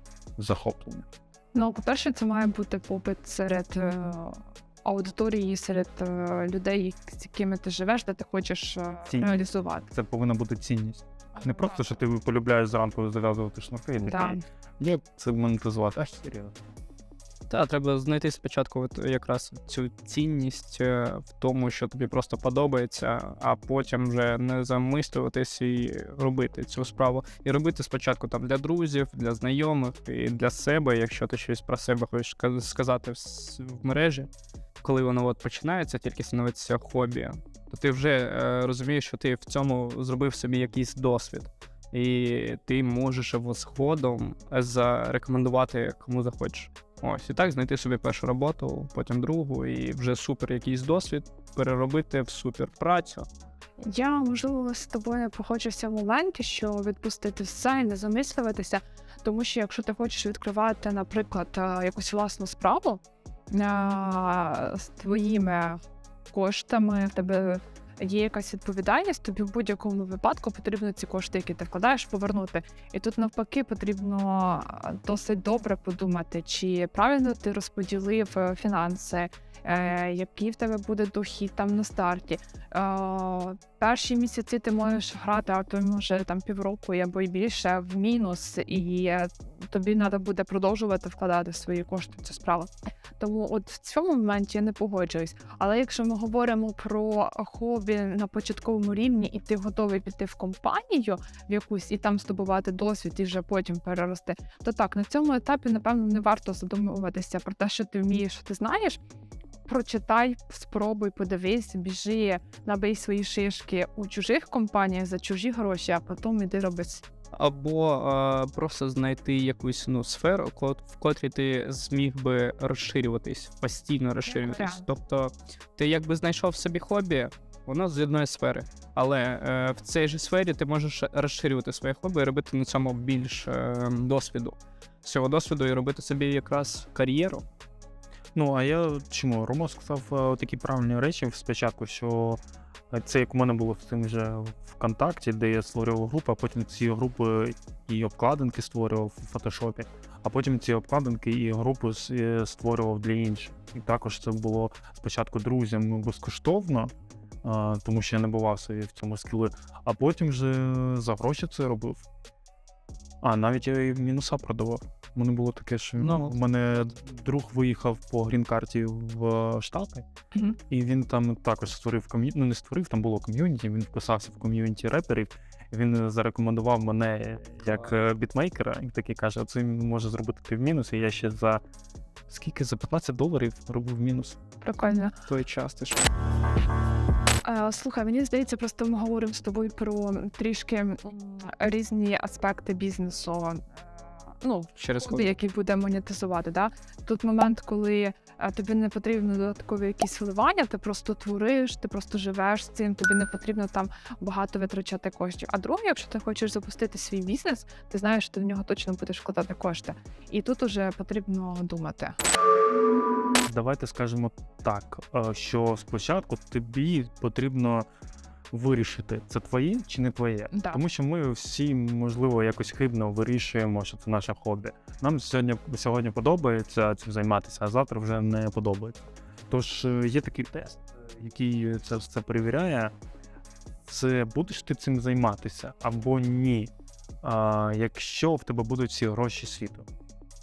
захоплення. Ну, по-перше, це має бути попит серед е, аудиторії, серед е, людей, з якими ти живеш, де ти хочеш Цінність. реалізувати. Це повинна бути цінність. Не просто, що ти полюбляєш зранку зав'язувати шнурки. і Да. Ні, це монетизувати. Ах, серйозно. Та треба знайти спочатку от якраз цю цінність е, в тому, що тобі просто подобається, а потім вже не замислюватись і робити цю справу. І робити спочатку там для друзів, для знайомих і для себе, якщо ти щось про себе хочеш ска- сказати в, с- в мережі. Коли воно от починається, тільки становиться хобі, то ти вже е, розумієш, що ти в цьому зробив собі якийсь досвід. І ти можеш його згодом зарекомендувати кому захочеш. Ось і так знайти собі першу роботу, потім другу, і вже супер якийсь досвід переробити в супер працю. Я можливо з тобою не погоджуся в моменті, що відпустити все і не замислюватися, тому що якщо ти хочеш відкривати, наприклад, е, якусь власну справу е, з твоїми коштами, в тебе є якась відповідальність, тобі в будь-якому випадку потрібно ці кошти, які ти вкладаєш, повернути. І тут навпаки потрібно е, досить добре подумати, чи правильно ти розподілив е, фінанси, е, який в тебе буде дохід там на старті. Перші місяці ти можеш грати, а то може там півроку або й більше в мінус, і е, тобі треба буде продовжувати вкладати свої кошти в цю справу. Тому от в цьому моменті я не погоджуюсь. Але якщо ми говоримо про хобі на початковому рівні, і ти готовий піти в компанію в якусь і там здобувати досвід, і вже потім перерости, то так на цьому етапі напевно не варто задумуватися про те, що ти вмієш, що ти знаєш. Прочитай, спробуй, подивись, біжи, набий свої шишки у чужих компаніях за чужі гроші, а потім іди роби Або е, просто знайти якусь ну, сферу, в котрій ти зміг би розширюватись, постійно розширюватись. Тобто, ти якби знайшов собі хобі, воно з одної сфери. Але е, в цій же сфері ти можеш розширювати своє хобі і робити на цьому більш е, досвіду. З цього досвіду і робити собі якраз кар'єру. Ну, а я чому? Рома сказав е, такі правильні речі спочатку, що е, це як у мене було в тим же ВКонтакті, де я створював групи, а потім ці групи і обкладинки створював в фотошопі, а потім ці обкладинки і групи е, створював для інших. І також це було спочатку друзям безкоштовно, тому що я не бував собі в цьому скіли, а потім вже за гроші це робив. А, навіть я і мінуса продавав. У мене було таке, що Ну. у мене друг виїхав по грін-карті в Штати, Мгм. і він там також створив ком'юніті. Ну, не створив, там було ком'юніті, він вписався в ком'юніті реперів. Він зарекомендував мене як е, бітмейкера, і такий каже: оце може зробити ти в мінус. І я ще за скільки? За 15 доларів робив мінус. прикольно. В той час ти що. Е, Слухай, мені здається, просто ми говоримо з тобою про трішки різні аспекти бізнесу. Ну, Через хобі. який буде монетизувати. Да? Тут момент, коли е, тобі не потрібно додаткові якісь вливання, ти просто твориш, ти просто живеш з цим, тобі не потрібно там багато витрачати коштів. А друге, якщо ти хочеш запустити свій бізнес, ти знаєш, що ти в нього точно будеш вкладати кошти. І тут уже потрібно думати. Давайте скажемо так, е, що спочатку тобі потрібно вирішити, це твоє чи не твоє. Да. Тому що ми всі, можливо, якось хибно вирішуємо, що це наше хобі. Нам сьогодні, сьогодні подобається цим займатися, а завтра вже не подобається. Тож е, є такий тест, е, який це все перевіряє. Це будеш ти цим займатися або ні. А, якщо в тебе будуть всі гроші світу.